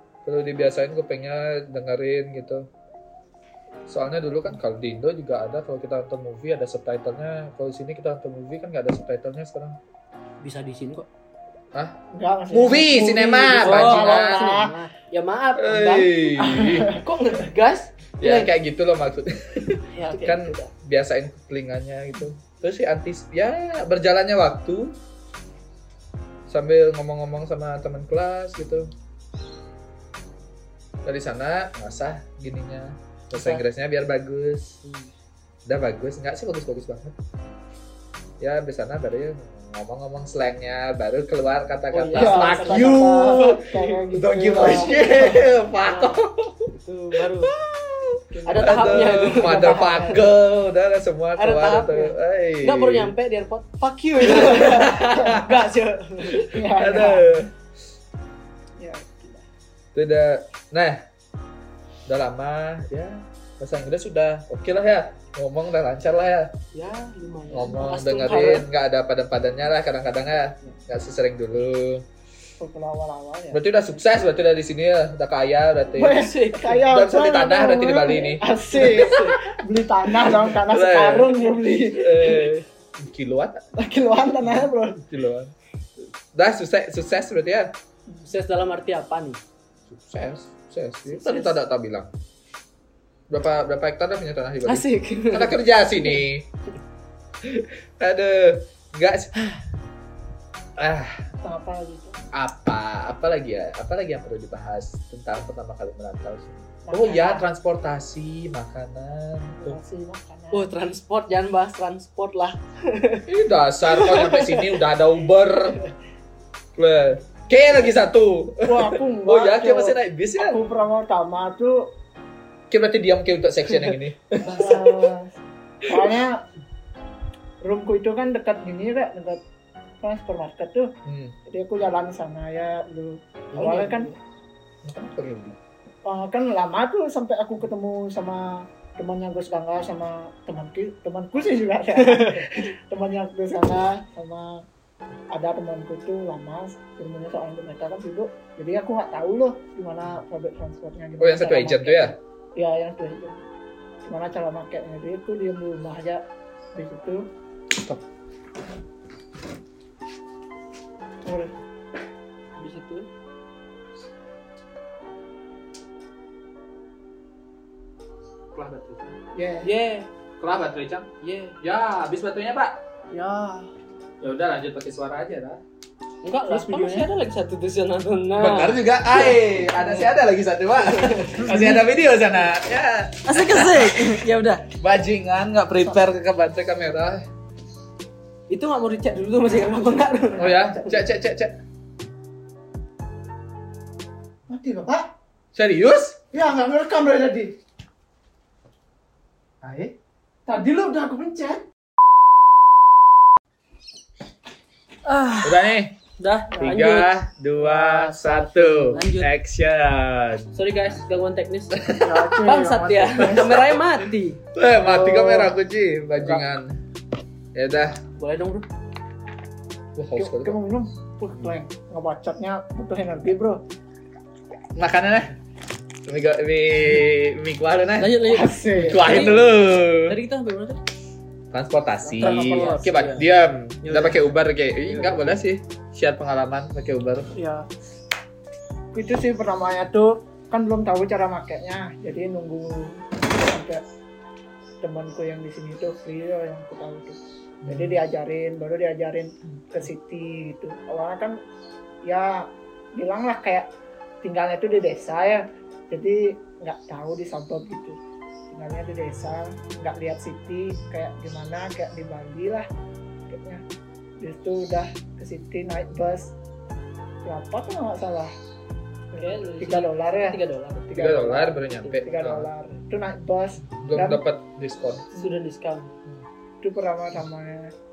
perlu dibiasain kupingnya dengerin gitu soalnya dulu kan kalau di Indo juga ada kalau kita nonton movie ada subtitlenya kalau di sini kita nonton movie kan nggak ada subtitlenya sekarang Bisa di sini kok. enggak maksudnya Movie, sinema, gitu. Bang, Oh, sinema. apa, nah. Ya maaf, Bang. Hey. Kok ngegas? ya kayak gitu loh maksudnya Ya, oke, Kan- sudah. biasain telinganya gitu terus sih antis ya berjalannya waktu sambil ngomong-ngomong sama teman kelas gitu dari sana ngasah gininya bahasa Ngasah. Inggrisnya biar bagus Hmm. udah bagus nggak sih bagus bagus banget ya di sana baru ngomong-ngomong slangnya baru keluar kata-kata Oh, iya, fuck kata-kata, you kayak gitu don't give a lah. shit fuck off Itu baru. Ada Aduh, tahapnya itu. motherfucker udah lah semua Ada keluar tahapnya. tuh. Hey. Enggak baru nyampe di airport. Fuck you. Enggak, sih. Iya, ada iya. itu udah nah udah lama ya bahasa Inggris sudah oke lah ya ngomong udah lancar lah ya Ya, lumayan. ngomong Astung dengerin nggak ada padan-padannya lah kadang-kadang ya nggak sesering dulu Pukul awal-awal ya Berarti udah sukses, berarti udah di sini ya, udah kaya berarti. kalah. Asik. kayak Udah bisa beli apa, tanah namanya? berarti di Bali ini. asik beli tanah dong tanah Lah, ya. sekarung dia beli Eh, kiloan, kiloan tanahnya bro kiloan. Udah sukses, sukses berarti ya. Sukses dalam arti apa nih? Sukses, sukses. Itu Tadi tak tak bilang. Berapa berapa hektar dah punya tanah di Bali? Asik. Karena kerja sini. Aduh, enggak sih. Ah, apa gitu apa apa lagi ya? Apa lagi yang perlu dibahas tentang pertama kali merantau sini? Oh ya, transportasi, makanan. Tuh. Masih makanan. Oh, transport jangan bahas transport lah. Ini dasar kau nyampe sini udah ada Uber. Wah, Kayak lagi satu. Wah, aku enggak. Oh ya, kayak Cok. masih naik bis ya. Aku Pratama utama tuh Kayak berarti diam kayak untuk section yang ini. eh, soalnya roomku itu kan dekat gini Kak, dekat kan supermarket tuh. Hmm. Jadi aku jalan ke sana ya dulu. Oh, iya. Awalnya kan Makan apa kayak gini? eh, kan lama tuh sampai aku ketemu sama temannya Gus Gangga sama temanku temanku sih juga ya. temannya Gus Gangga sama ada temanku tuh lama ilmunya soal mereka kan dulu jadi aku nggak tahu loh gimana public transportnya gimana Oh yang satu cara agent tuh ya? pakainya. ya yang dua itu gimana cara makainya jadi aku diem di rumah aja di situ Stop. Terus, di situ. Kelah baterai. ya Ye, Kelah baterai cang. ye. Ya, habis baterainya pak. ya Ya udah lanjut pakai suara aja lah. Enggak lah, Terus kan masih videonya? ada lagi satu tuh sana sana. Benar juga. Ai, ada sih ada lagi satu pak. Masih ada video sana. Ya, Asik asik. ya udah. bajingan nggak prepare ke baterai kamera. Itu nggak mau dicek dulu tuh masih kenapa enggak? Oh ya, cek cek cek cek. mati bapak Serius? ya nggak ngerekam dari tadi Ai. tadi lo udah aku pencet Ah, Udah nih. dah lanjut. Tiga, dua, satu, Lanjut. action. Sorry guys, gangguan teknis. Oke, Bangsat yang ya, mati. kameranya mati. Eh, mati Oh. kamera aku Ci, bajingan. Ya dah. Boleh dong bro. Wah, haus Kamu sekali. kamu minum. Wah, blank. Ngebacotnya butuh energi, Bro. Makannya nah. Mie, go- mie, mie kuah dulu nah. Lanjut lanjut. Asik. Kuahin dulu. Tadi kita sampai mana tadi? Transportasi. Transportasi, Oke, Pak, iya. diam. Iya, Udah iya. pakai Uber kayak. Ih, enggak boleh sih. Share pengalaman pakai Uber. Ya. Itu sih pertamanya tuh kan belum tahu cara makainya. Jadi nunggu ada temanku yang di sini tuh free loh yang aku tahu tuh. Jadi diajarin, baru diajarin ke city gitu. Awalnya kan ya bilang lah kayak tinggalnya tuh di desa ya. Jadi nggak tahu di suburb gitu. Tinggalnya di desa, nggak lihat city kayak gimana, kayak di Bali lah. Kayaknya. Terus tuh udah ke city naik bus berapa tuh kalau nggak salah Oke, tiga dolar ya Tiga dolar. Tiga dolar baru nyampe. tiga dolar itu naik bus Kan? Belum Dan- dapat diskon. Sudah diskon. itu pertama-tamanya